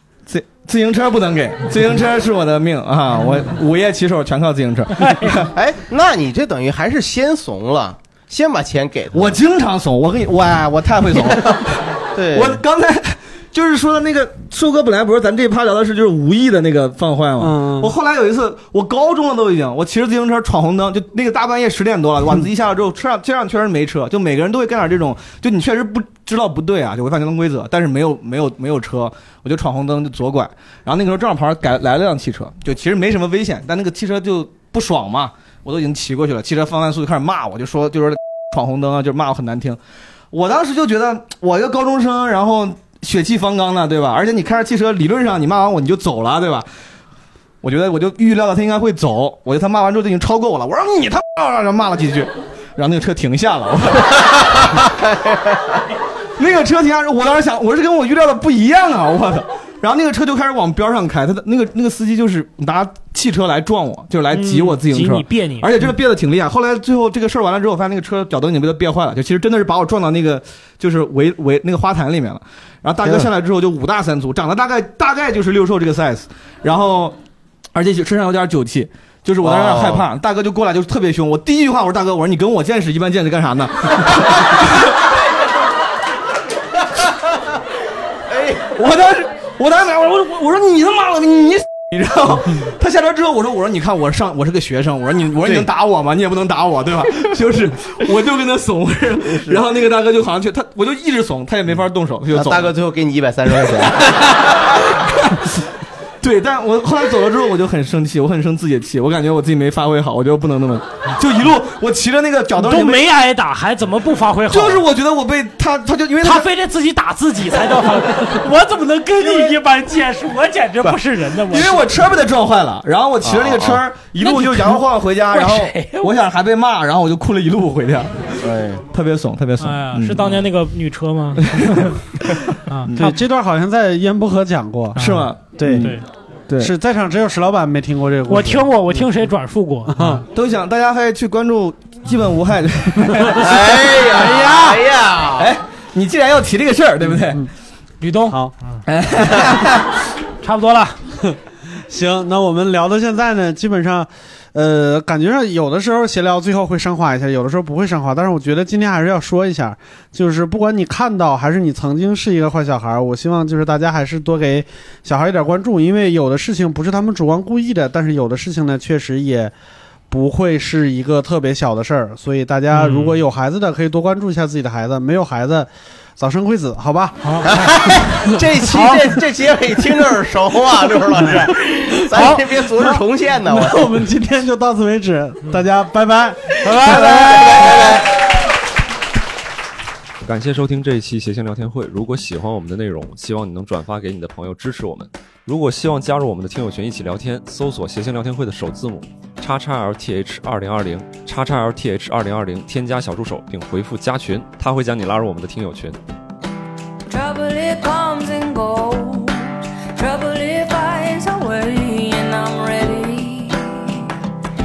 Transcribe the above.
自自行车不能给，自行车是我的命啊！我午夜骑手全靠自行车。 哎，那你这等于还是先怂了，先把 钱给他。我经常怂，我跟你，哇，我太会怂了。对，我刚才 就是说的那个寿哥，本来不是咱这一趴聊的是就是无意的那个放坏嘛。我后来有一次，我高中了都已经，我骑着自行车闯红灯，就那个大半夜十点多了，晚自习下了之后，车上街上确实没车，就每个人都会干点这种，就你确实不知道不对啊，就违反交通规则，但是没有没有没有车，我就闯红灯就左拐，然后那个时候正好旁边改来了辆汽车，就其实没什么危险，但那个汽车就不爽嘛，我都已经骑过去了，汽车放慢速度开始骂我，就说就是闯红灯啊，就是骂我很难听。我当时就觉得，我一个高中生，然后血气方刚的，对吧？而且你开着汽车，理论上你骂完我你就走了，对吧？我觉得我就预料到他应该会走，我就他骂完之后就已经超够了，我说你他妈，然后骂了几句，然后那个车停下了。 那个车停下，我当时想，我是跟我预料的不一样啊，我操！然后那个车就开始往边上开，他的那个那个司机就是拿汽车来撞我，就是来挤我自行车，嗯挤你别你而且这个别的挺厉害。后来最后这个事儿完了之后，我发现那个车脚蹬已经被他别坏了，就其实真的是把我撞到那个就是围围那个花坛里面了。然后大哥下来之后就五大三粗，长得大概大概就是六兽这个 size，然后而且身上有点酒气。就是我当时有点害怕，大哥就过来，就是特别凶。我第一句话我说：“大哥，我说你跟我见识一般见识干啥呢？” 我当时，我当时拿我说我我说你他妈的你， 你知道吗？他下车之后，我说我说你看我上我是个学生，我说你我说你能打我吗？你也不能打我，对吧？ 就是我就跟他怂，然后那个大哥就好像去他，我就一直怂，他也没法动手，他就啊走。大哥最后给你一百三十块钱。对，但我后来走了之后，我就很生气，我 很生自己的气，我感觉我自己没发挥好，我就不能那么，就一路我骑着那个脚蹬都没挨打，还怎么不发挥好？就是我觉得我被他，他就因为他非得自己打自己才叫发挥，我怎么能跟你一般见识？我简直不是人呢！我因为我车被他撞坏了，然后我骑着那个车啊啊一路就摇晃回家，那你然后谁呀我想还被骂，然后我就哭了一路回家，对，特别怂，特别怂哎呀，，嗯是当年那个女车吗？ 啊，对，这段好像在烟波河讲过，是吗？嗯对对对是在场只有石老板没听过这个故事。我听过，我听谁转述过？啊，都想大家还去关注基本无害。哎呀哎呀哎呀！哎，你既然要提这个事儿，对不嗯对？吕东，嗯好， 差不多了。行，那我们聊到现在呢，基本上，呃，感觉上有的时候闲聊最后会升华一下，有的时候不会升华。但是我觉得今天还是要说一下，就是不管你看到还是你曾经是一个坏小孩，我希望就是大家还是多给小孩一点关注，因为有的事情不是他们主观故意的，但是有的事情呢，确实也。不会是一个特别小的事儿，所以大家如嗯果有孩子的，可以多关注一下自己的孩子；没有孩子，早生贵子，好吧？好， 这期这这结尾听着耳熟 啊，刘老师， 咱这别昨日重现呢，那我们今天就到此为止，大家拜拜，拜拜。感谢收听这一期谐星聊天会。如果喜欢我们的内容，希望你能转发给你的朋友支持我们。如果希望加入我们的听友群一起聊天，搜索谐星聊天会的首字母叉叉 LTH 二零二零叉叉 LTH 二零二零，添加小助手并回复加群，他会将你拉入我们的听友群。 Trouble it comes and goes. Trouble it finds a way, and I'm ready.